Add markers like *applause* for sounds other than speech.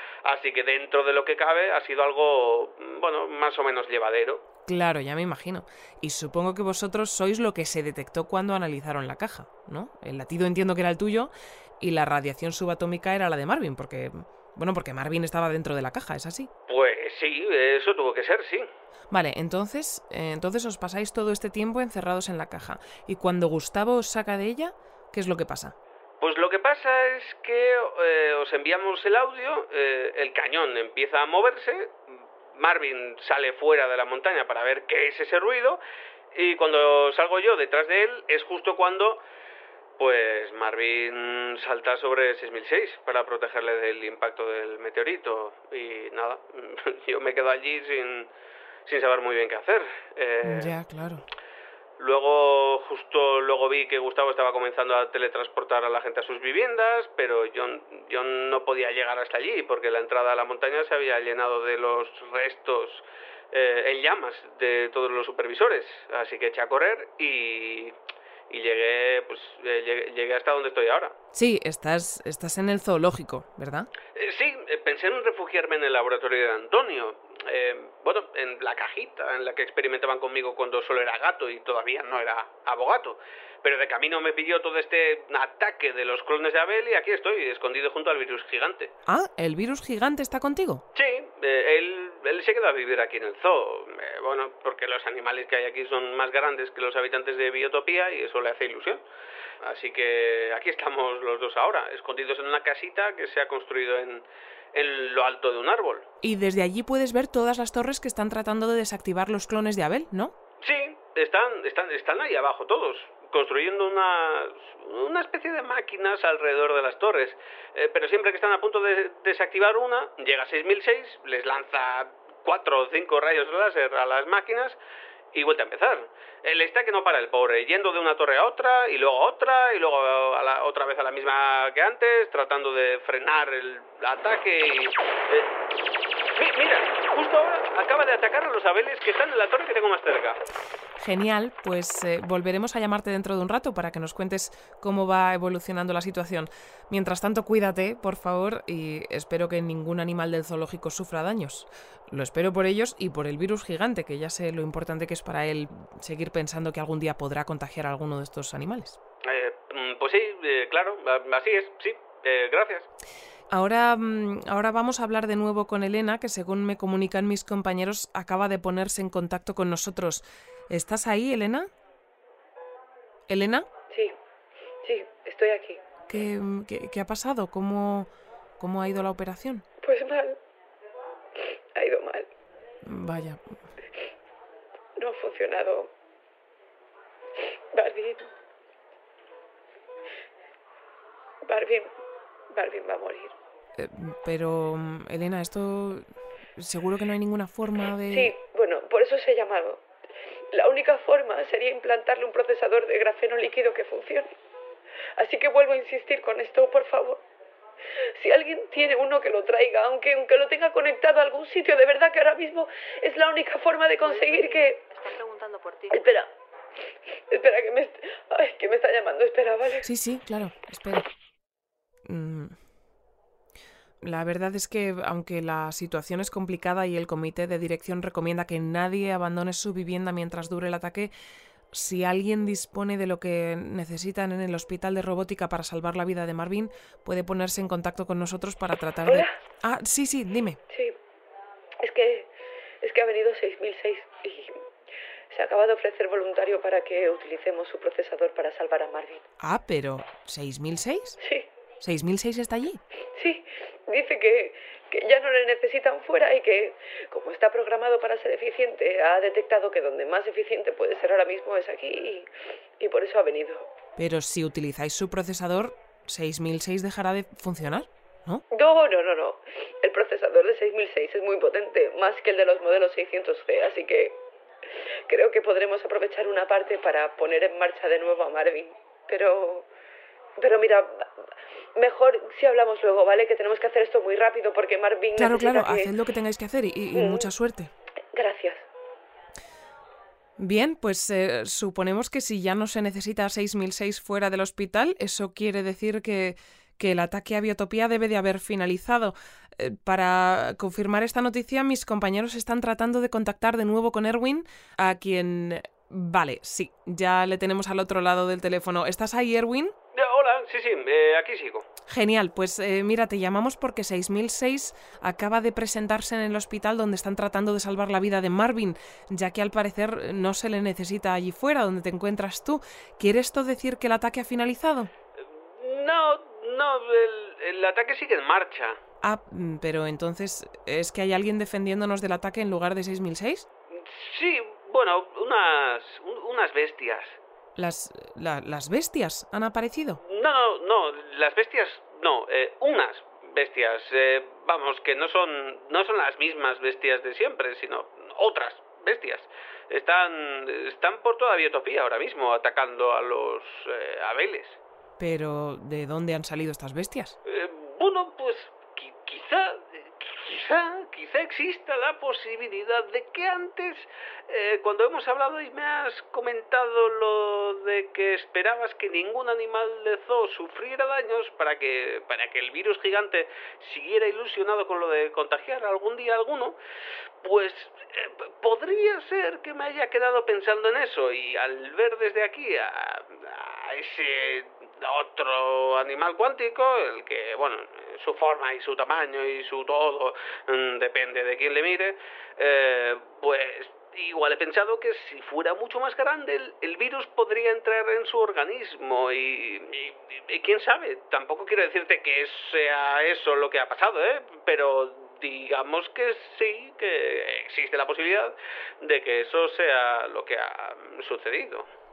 Así que dentro de lo que cabe ha sido algo, mm, bueno, más o menos llevadero. Claro, ya me imagino. Y supongo que vosotros sois lo que se detectó cuando analizaron la caja, ¿no? El latido entiendo que era el tuyo y la radiación subatómica era la de Marvin, porque... Bueno, porque Marvin estaba dentro de la caja, ¿es así? Pues sí, eso tuvo que ser, sí. Vale, entonces, eh, entonces os pasáis todo este tiempo encerrados en la caja. Y cuando Gustavo os saca de ella, ¿qué es lo que pasa? Pues lo que pasa es que eh, os enviamos el audio, eh, el cañón empieza a moverse, Marvin sale fuera de la montaña para ver qué es ese ruido y cuando salgo yo detrás de él es justo cuando pues Marvin salta sobre 6006 para protegerle del impacto del meteorito y nada, *laughs* yo me quedo allí sin, sin saber muy bien qué hacer. Eh, Ya, claro. Luego, justo luego vi que Gustavo estaba comenzando a teletransportar a la gente a sus viviendas, pero yo, yo no podía llegar hasta allí porque la entrada a la montaña se había llenado de los restos eh, en llamas de todos los supervisores. Así que eché a correr y, y llegué, pues, eh, llegué, llegué hasta donde estoy ahora. Sí, estás, estás en el zoológico, ¿verdad? Eh, sí, eh, pensé en refugiarme en el laboratorio de Antonio. Eh, bueno, en la cajita en la que experimentaban conmigo cuando solo era gato y todavía no era abogato. Pero de camino me pidió todo este ataque de los clones de Abel y aquí estoy, escondido junto al virus gigante. Ah, ¿el virus gigante está contigo? Sí, eh, él, él se quedó a vivir aquí en el zoo. Eh, bueno, porque los animales que hay aquí son más grandes que los habitantes de Biotopía y eso le hace ilusión. Así que aquí estamos los dos ahora, escondidos en una casita que se ha construido en, en lo alto de un árbol. Y desde allí puedes ver todas las torres que están tratando de desactivar los clones de Abel, ¿no? Sí, están, están, están ahí abajo todos. construyendo una, una especie de máquinas alrededor de las torres. Eh, pero siempre que están a punto de desactivar una, llega 6006, les lanza cuatro o cinco rayos láser a las máquinas y vuelve a empezar. El está que no para el pobre, yendo de una torre a otra y luego a otra y luego otra vez a la misma que antes, tratando de frenar el ataque. Eh, mira, justo ahora acaba de atacar a los abeles que están en la torre que tengo más cerca. Genial, pues eh, volveremos a llamarte dentro de un rato para que nos cuentes cómo va evolucionando la situación. Mientras tanto, cuídate, por favor, y espero que ningún animal del zoológico sufra daños. Lo espero por ellos y por el virus gigante, que ya sé lo importante que es para él seguir pensando que algún día podrá contagiar a alguno de estos animales. Eh, mm, pues sí, eh, claro, así es, sí, gracias. Ahora, mm, ahora vamos a hablar de nuevo con Elena, que según me comunican mis compañeros, acaba de ponerse en contacto con nosotros. ¿Estás ahí, Elena? ¿Elena? Sí, sí, estoy aquí. ¿Qué, qué, ha pasado? ¿Cómo, ¿Cómo ha ido la operación? Pues mal. Ha ido mal. Vaya. No ha funcionado. Barbie. Barbie. Barbie va a morir. Eh, pero, Elena, esto. Seguro que no hay ninguna forma de. Sí, bueno, por eso se ha llamado. La única forma sería implantarle un procesador de grafeno líquido que funcione. Así que vuelvo a insistir con esto, por favor. Si alguien tiene uno que lo traiga, aunque, aunque lo tenga conectado a algún sitio, de verdad que ahora mismo es la única forma de conseguir que... Están preguntando por ti. Espera. Espera, que me, Ay, que me está llamando. Espera, ¿vale? Sí, sí, claro. Espera. Mm. La verdad es que, aunque la situación es complicada y el comité de dirección recomienda que nadie abandone su vivienda mientras dure el ataque, si alguien dispone de lo que necesitan en el hospital de robótica para salvar la vida de Marvin, puede ponerse en contacto con nosotros para tratar de. Ah, sí, sí, dime. Sí. Es que. Es que ha venido 6006 y se acaba de ofrecer voluntario para que utilicemos su procesador para salvar a Marvin. Ah, pero. ¿6006? Sí. ¿6006 está allí? Sí, dice que, que ya no le necesitan fuera y que, como está programado para ser eficiente, ha detectado que donde más eficiente puede ser ahora mismo es aquí y, y por eso ha venido. Pero si utilizáis su procesador, 6006 dejará de funcionar, ¿no? No, no, no, no. El procesador de 6006 es muy potente, más que el de los modelos 600G, así que creo que podremos aprovechar una parte para poner en marcha de nuevo a Marvin. Pero pero mira, mejor si hablamos luego, ¿vale? Que tenemos que hacer esto muy rápido porque Marvin. Claro, claro, haced lo que tengáis que hacer y, mm. mucha suerte. Gracias. Bien, pues eh, suponemos que si ya no se necesita 6006 fuera del hospital, eso quiere decir que, que el ataque a Biotopía debe de haber finalizado. Eh, para confirmar esta noticia, mis compañeros están tratando de contactar de nuevo con Erwin, a quien... Vale, sí, ya le tenemos al otro lado del teléfono. ¿Estás ahí, Erwin? Sí, sí, eh, aquí sigo. Genial, pues eh, mira, te llamamos porque 6006 acaba de presentarse en el hospital donde están tratando de salvar la vida de Marvin, ya que al parecer no se le necesita allí fuera, donde te encuentras tú. ¿Quiere esto decir que el ataque ha finalizado? No, no, el, el ataque sigue en marcha. Ah, mm, pero entonces, ¿es que hay alguien defendiéndonos del ataque en lugar de 6006? Sí, bueno, unas, unas bestias. ¿Las, las bestias han aparecido? No, no, no, las bestias no, eh, unas bestias. Eh, vamos, que no son, no son las mismas bestias de siempre, sino otras bestias. Están, están por toda Biotopía ahora mismo atacando a los eh, abeles. Pero, ¿de dónde han salido estas bestias? bueno, pues quizá quizá, quizá exista la posibilidad de que antes, eh, cuando hemos hablado y me has comentado lo de que esperabas que ningún animal de zoo sufriera daños para que, para que el virus gigante siguiera ilusionado con lo de contagiar algún día alguno, pues eh, podría ser que me haya quedado pensando en eso y al ver desde aquí a, ese otro animal cuántico, el que, bueno, su forma y su tamaño y su todo mm, depende de quién le mire, eh, pues igual he pensado que si fuera mucho más grande el, virus podría entrar en su organismo y, y, quién sabe, tampoco quiero decirte que sea eso lo que ha pasado, ¿eh? pero digamos que sí, que existe la posibilidad de que eso sea lo que ha sucedido.